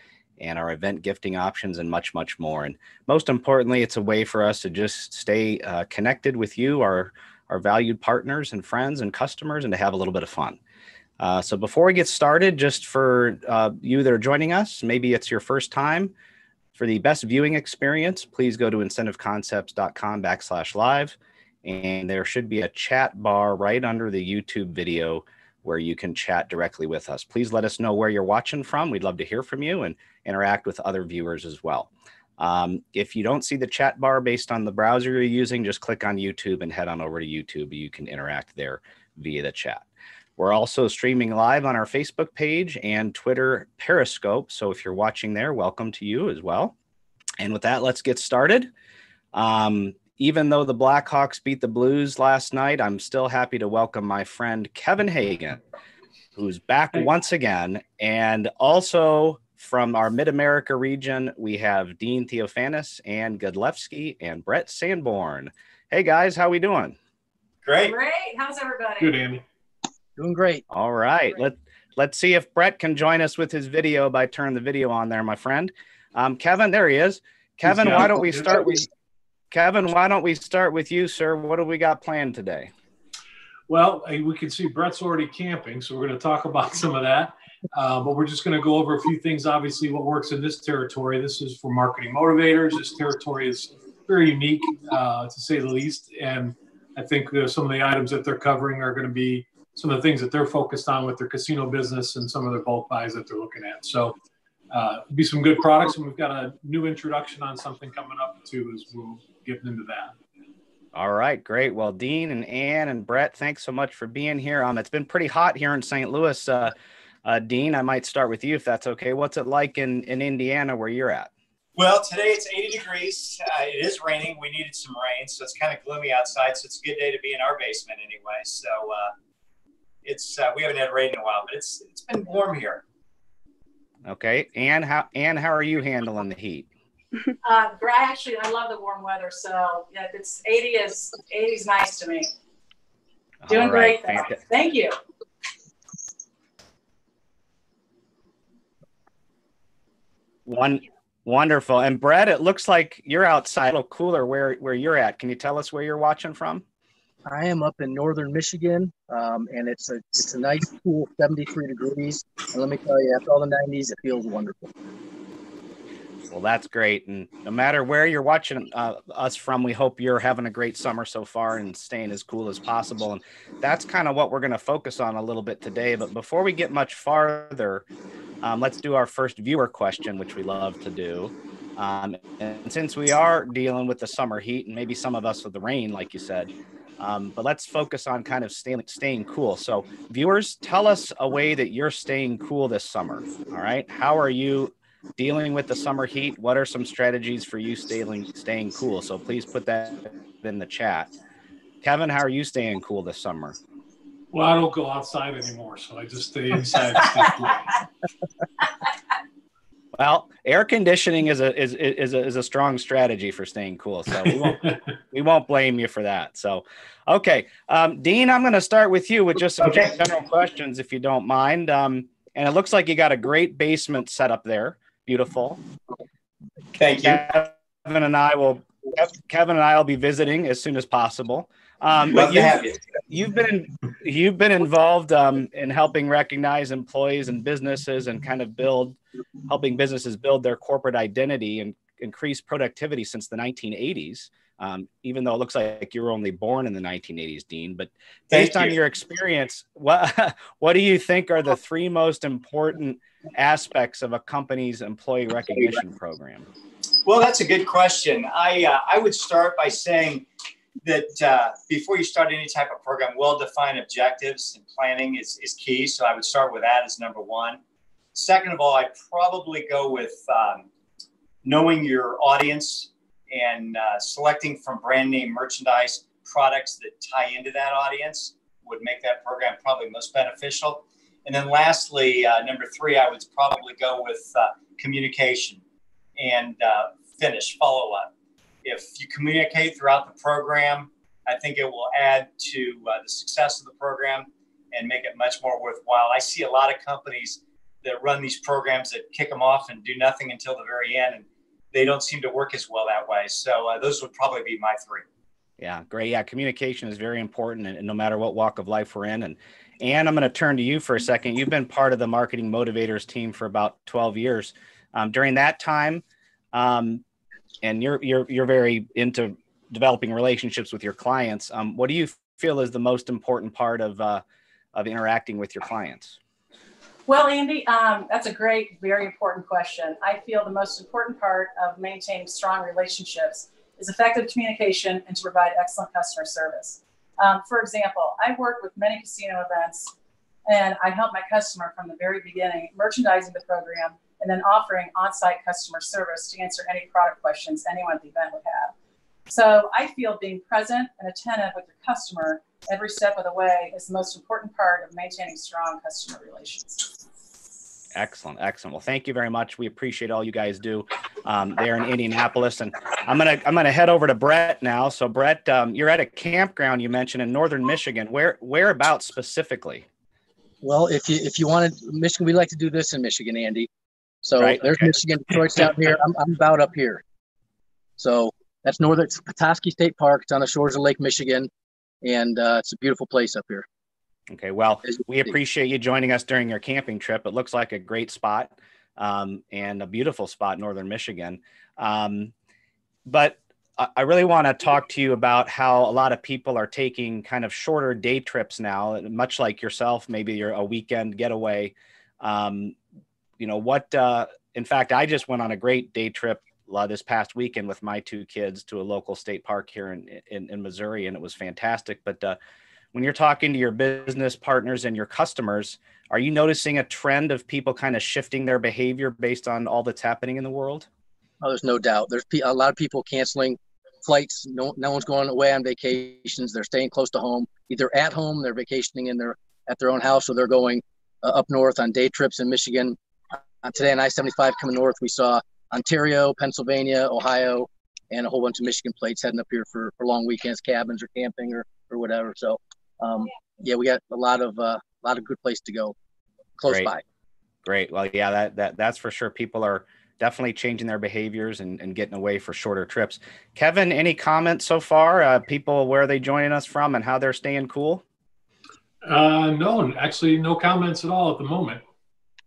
and our event gifting options, and much, much more. And most importantly, it's a way for us to just stay uh, connected with you, our, our valued partners and friends and customers, and to have a little bit of fun. Uh, so before we get started, just for uh, you that are joining us, maybe it's your first time. For the best viewing experience, please go to incentiveconcepts.com backslash live. And there should be a chat bar right under the YouTube video where you can chat directly with us. Please let us know where you're watching from. We'd love to hear from you and interact with other viewers as well. Um, if you don't see the chat bar based on the browser you're using, just click on YouTube and head on over to YouTube. You can interact there via the chat. We're also streaming live on our Facebook page and Twitter Periscope. So if you're watching there, welcome to you as well. And with that, let's get started. Um, even though the Blackhawks beat the Blues last night, I'm still happy to welcome my friend Kevin Hagan, who's back once again. And also from our Mid America region, we have Dean Theofanis and Godlevske and Brett Sanborn. Hey guys, how we doing? Great. Great. How's everybody? Good, Andy. Doing great. All right. Let let's see if Brett can join us with his video by turning the video on there, my friend. Um, Kevin, there he is. Kevin, why don't we start with Kevin? Why don't we start with you, sir? What do we got planned today? Well, we can see Brett's already camping, so we're going to talk about some of that. Uh, but we're just going to go over a few things. Obviously, what works in this territory. This is for marketing motivators. This territory is very unique, uh, to say the least. And I think uh, some of the items that they're covering are going to be some of the things that they're focused on with their casino business and some of their bulk buys that they're looking at. So, uh, be some good products, and we've got a new introduction on something coming up too, as we'll get into that. All right, great. Well, Dean and Ann and Brett, thanks so much for being here. Um, it's been pretty hot here in St. Louis. Uh, uh, Dean, I might start with you if that's okay. What's it like in in Indiana where you're at? Well, today it's 80 degrees. Uh, it is raining. We needed some rain, so it's kind of gloomy outside. So it's a good day to be in our basement anyway. So uh, it's uh, we haven't had rain in a while, but it's it's been warm here. Okay, and how and how are you handling the heat? Uh, I actually I love the warm weather, so yeah, it's 80 is 80 is nice to me. Doing right, great. Thank, Thank you. One wonderful. And Brett, it looks like you're outside a little cooler where where you're at. Can you tell us where you're watching from? I am up in northern Michigan, um, and it's a it's a nice, cool 73 degrees. And let me tell you, after all the 90s, it feels wonderful. Well, that's great. And no matter where you're watching uh, us from, we hope you're having a great summer so far and staying as cool as possible. And that's kind of what we're going to focus on a little bit today. But before we get much farther, um, let's do our first viewer question, which we love to do. Um, and since we are dealing with the summer heat and maybe some of us with the rain, like you said, um, but let's focus on kind of staying staying cool. So, viewers, tell us a way that you're staying cool this summer. All right, how are you dealing with the summer heat? What are some strategies for you staying staying cool? So please put that in the chat. Kevin, how are you staying cool this summer? Well, I don't go outside anymore, so I just stay inside. Well, air conditioning is a is is a, is a strong strategy for staying cool. So we won't we won't blame you for that. So, okay, um, Dean, I'm going to start with you with just some okay. general questions, if you don't mind. Um, and it looks like you got a great basement set up there. Beautiful. Thank you. Kevin and I will Kevin and I will be visiting as soon as possible. Um, Love you, to have you. You've been you've been involved um, in helping recognize employees and businesses and kind of build helping businesses build their corporate identity and increase productivity since the 1980s. Um, even though it looks like you were only born in the 1980s, Dean. But based on your experience, what what do you think are the three most important aspects of a company's employee recognition program? Well, that's a good question. I uh, I would start by saying that uh, before you start any type of program, well-defined objectives and planning is, is key. So I would start with that as number one. Second of all, I'd probably go with um, knowing your audience and uh, selecting from brand name merchandise products that tie into that audience would make that program probably most beneficial. And then lastly, uh, number three, I would probably go with uh, communication and uh, finish, follow up. If you communicate throughout the program, I think it will add to uh, the success of the program and make it much more worthwhile. I see a lot of companies that run these programs that kick them off and do nothing until the very end, and they don't seem to work as well that way. So uh, those would probably be my three. Yeah, great. Yeah, communication is very important, and, no matter what walk of life we're in. And and I'm going to turn to you for a second. You've been part of the marketing motivators team for about 12 years. Um, during that time, um, and you're you're you're very into developing relationships with your clients. Um, what do you feel is the most important part of uh, of interacting with your clients? Well, Andy, um, that's a great, very important question. I feel the most important part of maintaining strong relationships is effective communication and to provide excellent customer service. Um, for example, I work with many casino events and I help my customer from the very beginning, merchandising the program and then offering on site customer service to answer any product questions anyone at the event would have. So I feel being present and attentive with your customer every step of the way is the most important part of maintaining strong customer relations. Excellent, excellent. Well, thank you very much. We appreciate all you guys do um, there in Indianapolis, and I'm gonna I'm gonna head over to Brett now. So, Brett, um, you're at a campground you mentioned in northern Michigan. Where whereabouts specifically? Well, if you if you wanted Michigan, we like to do this in Michigan, Andy. So Right, there's okay. Michigan, Detroit's down here. I'm, I'm about up here. So that's northern it's Petoskey State Park. It's on the shores of Lake Michigan, and uh, it's a beautiful place up here. Okay, well, we appreciate you joining us during your camping trip. It looks like a great spot um, and a beautiful spot, northern Michigan. Um, but I really want to talk to you about how a lot of people are taking kind of shorter day trips now, much like yourself. Maybe you're a weekend getaway. Um, you know what? Uh, in fact, I just went on a great day trip this past weekend with my two kids to a local state park here in in, in Missouri, and it was fantastic. But uh, when you're talking to your business partners and your customers, are you noticing a trend of people kind of shifting their behavior based on all that's happening in the world? Oh, there's no doubt. There's a lot of people canceling flights. No, no one's going away on vacations. They're staying close to home, either at home, they're vacationing in their at their own house, or they're going uh, up north on day trips in Michigan. Uh, today on I-75 coming north, we saw Ontario, Pennsylvania, Ohio, and a whole bunch of Michigan plates heading up here for, for long weekends, cabins, or camping, or or whatever. So, um, yeah, we got a lot of uh, a lot of good place to go close Great. by. Great. Well, yeah, that that that's for sure. People are definitely changing their behaviors and, and getting away for shorter trips. Kevin, any comments so far? Uh, people, where are they joining us from and how they're staying cool? Uh, no, actually, no comments at all at the moment.